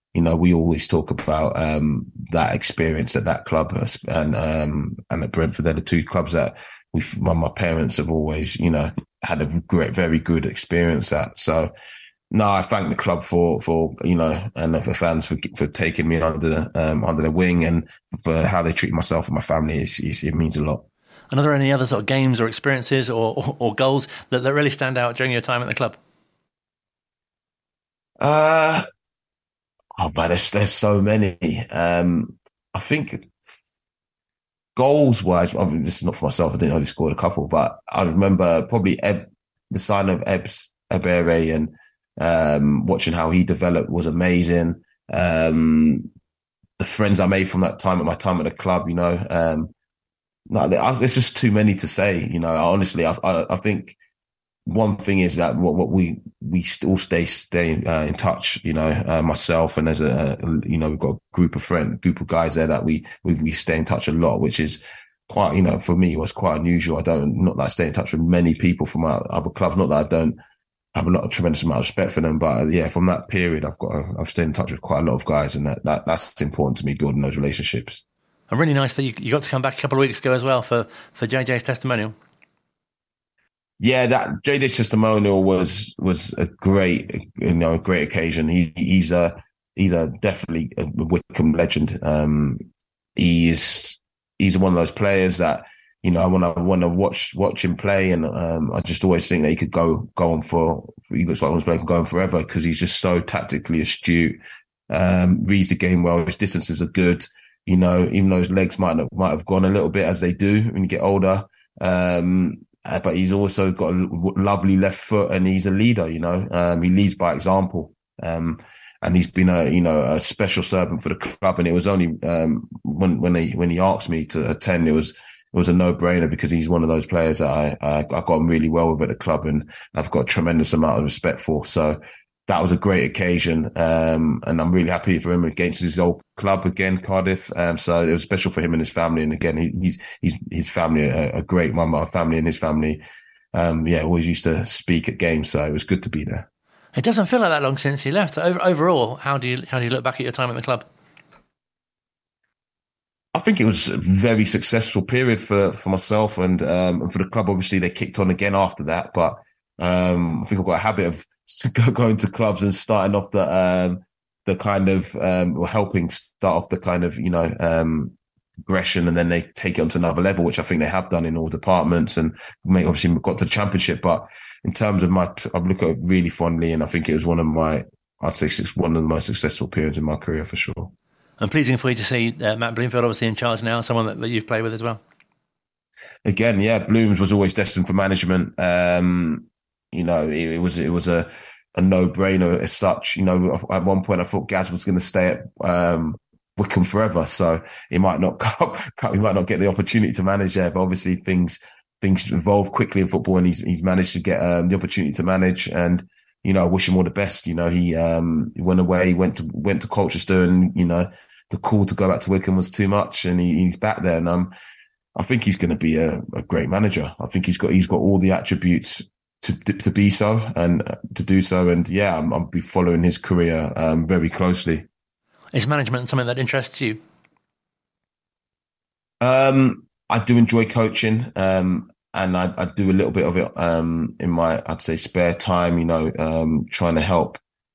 you know, we always talk about um, that experience at that club and um, and at Brentford. They're the two clubs that we, my, my parents have always, you know, had a great, very good experience at. So, no, I thank the club for for you know, and for fans for for taking me under um, under the wing and for how they treat myself and my family. It's, it's, it means a lot. And are there any other sort of games or experiences or, or, or goals that, that really stand out during your time at the club? Uh, Oh, but there's there's so many. Um, I think goals wise, I mean, this is not for myself. I didn't only scored a couple, but I remember probably Eb, the sign of Ebs Ebeere and um, watching how he developed was amazing. Um, the friends I made from that time at my time at the club, you know, um, no, it's just too many to say. You know, honestly, I, I, I think one thing is that what, what we we still stay stay uh, in touch. You know, uh, myself and there's a, you know we've got a group of friend group of guys there that we we, we stay in touch a lot, which is quite you know for me was quite unusual. I don't not that I stay in touch with many people from other clubs. Not that I don't have a lot of tremendous amount of respect for them, but uh, yeah, from that period, I've got a, I've stayed in touch with quite a lot of guys, and that, that that's important to me building those relationships. And really nice that you, you got to come back a couple of weeks ago as well for for JJ's testimonial yeah, that JJ's testimonial was was a great, you know, great occasion. He he's a he's a definitely a Wycombe legend. Um, he is he's one of those players that you know I want to watch watch him play, and um, I just always think that he could go go on for he looks like one could go on forever because he's just so tactically astute, um, reads the game well, his distances are good. You know, even though his legs might might have gone a little bit as they do when you get older, um, uh, but he's also got a lovely left foot and he's a leader. You know, um, he leads by example. Um, and he's been a you know a special servant for the club. And it was only um, when when he when he asked me to attend, it was it was a no brainer because he's one of those players that I, I I got on really well with at the club, and I've got a tremendous amount of respect for. So that was a great occasion, um, and I'm really happy for him against his old club again, Cardiff. Um, so it was special for him and his family. And again, he, he's he's his family a, a great my, my family and his family. Um, yeah, always used to speak at games, so it was good to be there. It doesn't feel like that long since he left. Over, overall, how do you how do you look back at your time at the club? I think it was a very successful period for, for myself and um, and for the club. Obviously, they kicked on again after that, but um, I think I've got a habit of going to clubs and starting off the um, the kind of um, or helping start off the kind of you know um, aggression, and then they take it onto another level, which I think they have done in all departments, and may obviously got to the championship. But in terms of my, I look at it really fondly, and I think it was one of my, I'd say, one of the most successful periods in my career for sure. And pleasing for you to see uh, Matt Bloomfield obviously in charge now, someone that, that, you've played with as well. Again, yeah, Blooms was always destined for management. Um, you know, it, it, was it was a a no brainer as such. You know, at one point I thought Gaz was going to stay at um, Wycombe forever, so he might not he might not get the opportunity to manage there. But obviously, things things evolve quickly in football, and he's he's managed to get um, the opportunity to manage. And you know, I wish him all the best. You know, he um, went away, went to went to Colchester, and you know, the call to go back to Wycombe was too much, and he, he's back there. And um, I think he's going to be a, a, great manager. I think he's got he's got all the attributes to to be so and uh, to do so. And yeah, I'm, I'll be following his career um, very closely. Is management something that interests you? Um, I do enjoy coaching, um, and I, I, do a little bit of it um, in my, I'd say, spare time. You know, um, trying to help